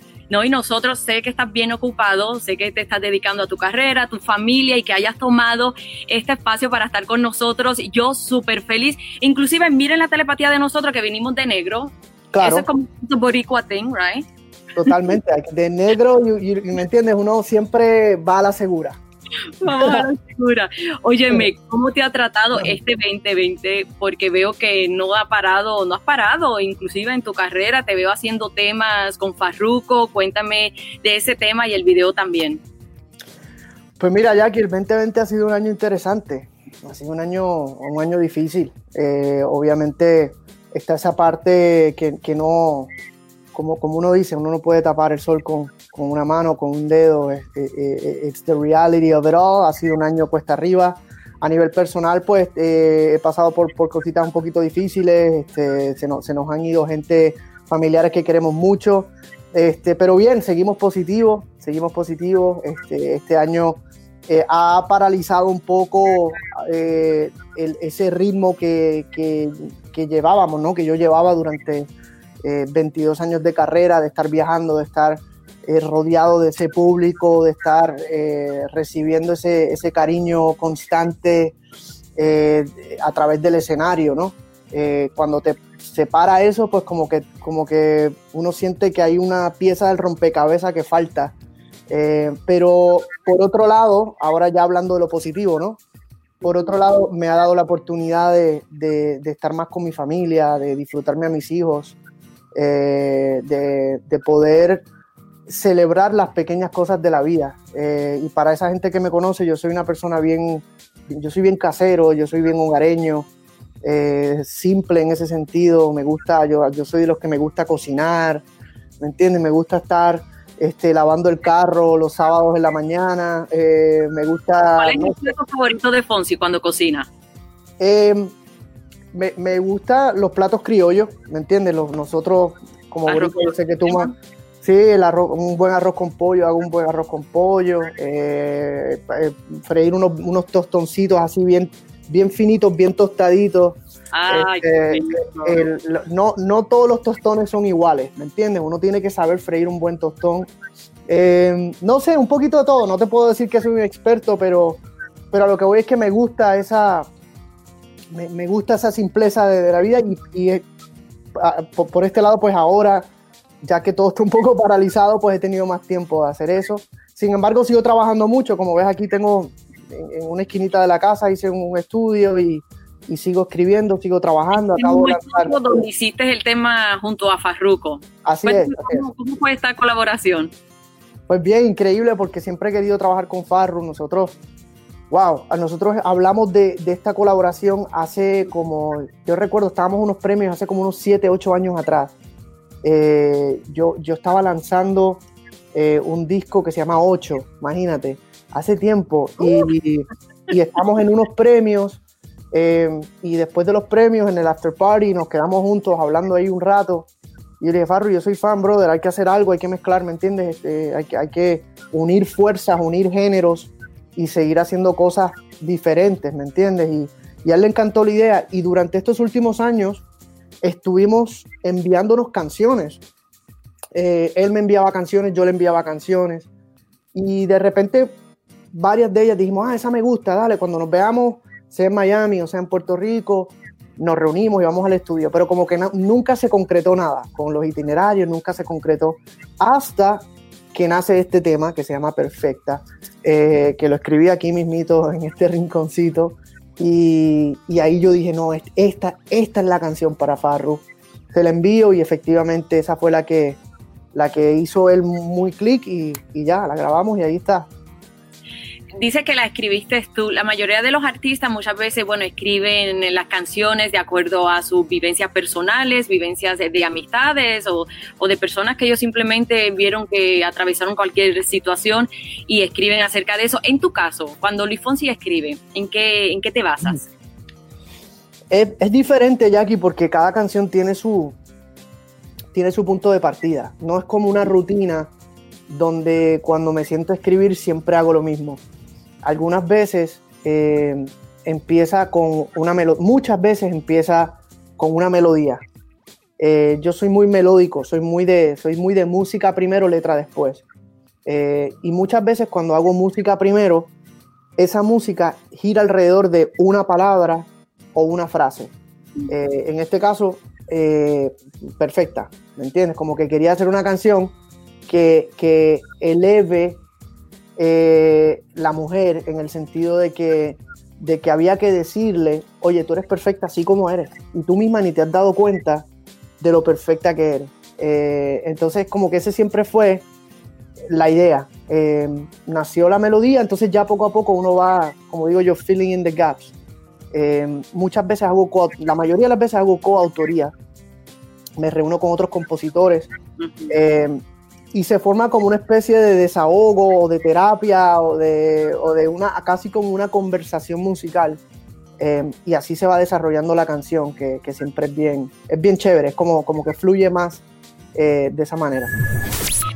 No, y nosotros sé que estás bien ocupado, sé que te estás dedicando a tu carrera, a tu familia y que hayas tomado este espacio para estar con nosotros. Yo súper feliz. Inclusive miren la telepatía de nosotros que vinimos de negro. Claro. Eso es como un boricua thing, right? Totalmente. De negro, y, y, ¿me entiendes? Uno siempre va a la segura. Vamos a la segura. Óyeme, ¿cómo te ha tratado este 2020? Porque veo que no ha parado, no has parado, inclusive en tu carrera, te veo haciendo temas con Farruko. Cuéntame de ese tema y el video también. Pues mira, Jackie, el 2020 ha sido un año interesante, ha sido un año, un año difícil. Eh, obviamente está esa parte que, que no, como, como, uno dice, uno no puede tapar el sol con, con una mano, con un dedo. Es, it's the reality of it all. Ha sido un año cuesta arriba. A nivel personal, pues eh, he pasado por, por, cositas un poquito difíciles. Este, se, nos, se, nos, han ido gente, familiares que queremos mucho. Este, pero bien, seguimos positivos, seguimos positivos. Este, este año eh, ha paralizado un poco eh, el, ese ritmo que, que, que llevábamos, ¿no? que yo llevaba durante eh, 22 años de carrera, de estar viajando, de estar eh, rodeado de ese público, de estar eh, recibiendo ese, ese, cariño constante eh, a través del escenario, ¿no? cuando te separa eso, pues como que, como que uno siente que hay una pieza del rompecabezas que falta. pero por otro lado, ahora ya hablando de lo positivo, ¿no? Por otro lado, me ha dado la oportunidad de, de, de estar más con mi familia, de disfrutarme a mis hijos, eh, de, de, poder celebrar las pequeñas cosas de la vida. Eh, y para esa gente que me conoce, yo soy una persona bien, yo soy bien casero, yo soy bien hogareño, eh, simple en ese sentido. Me gusta, yo, yo soy de los que me gusta cocinar, ¿me entiendes? Me gusta estar este, lavando el carro los sábados en la mañana. Eh, me gusta. ¿Cuál es no, tu plato favorito de Fonsi cuando cocina? Eh, me, me gustan los platos criollos, ¿me entiendes? Los, nosotros, como Arroz, yo sé que tú más. Sí, el arroz, un buen arroz con pollo, hago un buen arroz con pollo, eh, eh, freír unos, unos tostoncitos así bien, bien finitos, bien tostaditos. Ay, Este, el- no, no todos los tostones son iguales, ¿me entiendes? Uno tiene que saber freír un buen tostón. Eh, no sé, un poquito de todo, no te puedo decir que soy un experto, pero, pero a lo que voy es que me gusta esa, me, me gusta esa simpleza de, de la vida y, y, a- por, por este lado, pues ahora, ya que todo está un poco paralizado, pues he tenido más tiempo de hacer eso. Sin embargo, sigo trabajando mucho, como ves aquí tengo en, en una esquinita de la casa, hice un estudio y, y sigo escribiendo, sigo trabajando, En acabo de donde hiciste el tema junto a Farruko. Así es. ¿cómo, fue esta colaboración? Pues bien, increíble porque siempre he querido trabajar con Farru. Nosotros, wow, nosotros hablamos de, de esta colaboración hace como, yo recuerdo, estábamos en unos premios hace como unos 7, 8 años atrás. Eh, yo, yo estaba lanzando eh, un disco que se llama 8, imagínate, hace tiempo. Y, estamos en unos premios. eh, y después de los premios, en el after party, nos quedamos juntos hablando ahí un rato. Y yo le dije, Farru, yo soy fan, brother, hay que hacer algo, hay que mezclar, ¿me entiendes? Este, hay, que, hay que unir fuerzas, unir géneros y seguir haciendo cosas diferentes, ¿me entiendes? Y, y a él le encantó la idea. Y durante estos últimos años estuvimos enviándonos canciones. Eh, él me enviaba canciones, yo le enviaba canciones. Y de repente, varias de ellas dijimos, ah, esa me gusta, dale, cuando nos veamos, sea en Miami o sea en Puerto Rico, nos reunimos y vamos al estudio, pero como que nunca se concretó nada con los itinerarios, nunca se concretó hasta que nace este tema que se llama Perfecta, eh, que lo escribí aquí mismito en este rinconcito y, ahí yo dije, no, es- esta, esta es la canción para Farru, se la envío y efectivamente esa fue la que, la que hizo él muy clic y, y ya, la grabamos y ahí está. Dice que la escribiste tú. La mayoría de los artistas muchas veces, bueno, escriben las canciones de acuerdo a sus vivencias personales, vivencias de, de amistades o, o de personas que ellos simplemente vieron que atravesaron cualquier situación y escriben acerca de eso. En tu caso, cuando Luis Fonsi escribe, ¿en qué, en qué te basas? Es, es diferente, Jackie, porque cada canción tiene su, tiene su punto de partida. No es como una rutina donde cuando me siento a escribir siempre hago lo mismo. Algunas veces eh, empieza con una melodía, muchas veces empieza con una melodía. Eh, yo soy muy melódico, soy muy de, soy muy de música primero, letra después. Eh, y muchas veces cuando hago música primero, esa música gira alrededor de una palabra o una frase. En este caso, perfecta, ¿me entiendes? Como que quería hacer una canción que, que eleve eh, la mujer en el sentido de que, de que había que decirle, oye, tú eres perfecta así como eres, y tú misma ni te has dado cuenta de lo perfecta que eres. Eh, entonces, como que ese siempre fue la idea. Eh, nació la melodía, entonces ya poco a poco uno va, como digo yo, filling in the gaps. Eh, muchas veces hago, co- la mayoría de las veces hago coautoría. Me reúno con otros compositores eh, y se forma como una especie de desahogo o de terapia o de, o de una, casi como una conversación musical. Eh, y así se va desarrollando la canción, que, que siempre es bien, es bien chévere, es como, como que fluye más eh, de esa manera.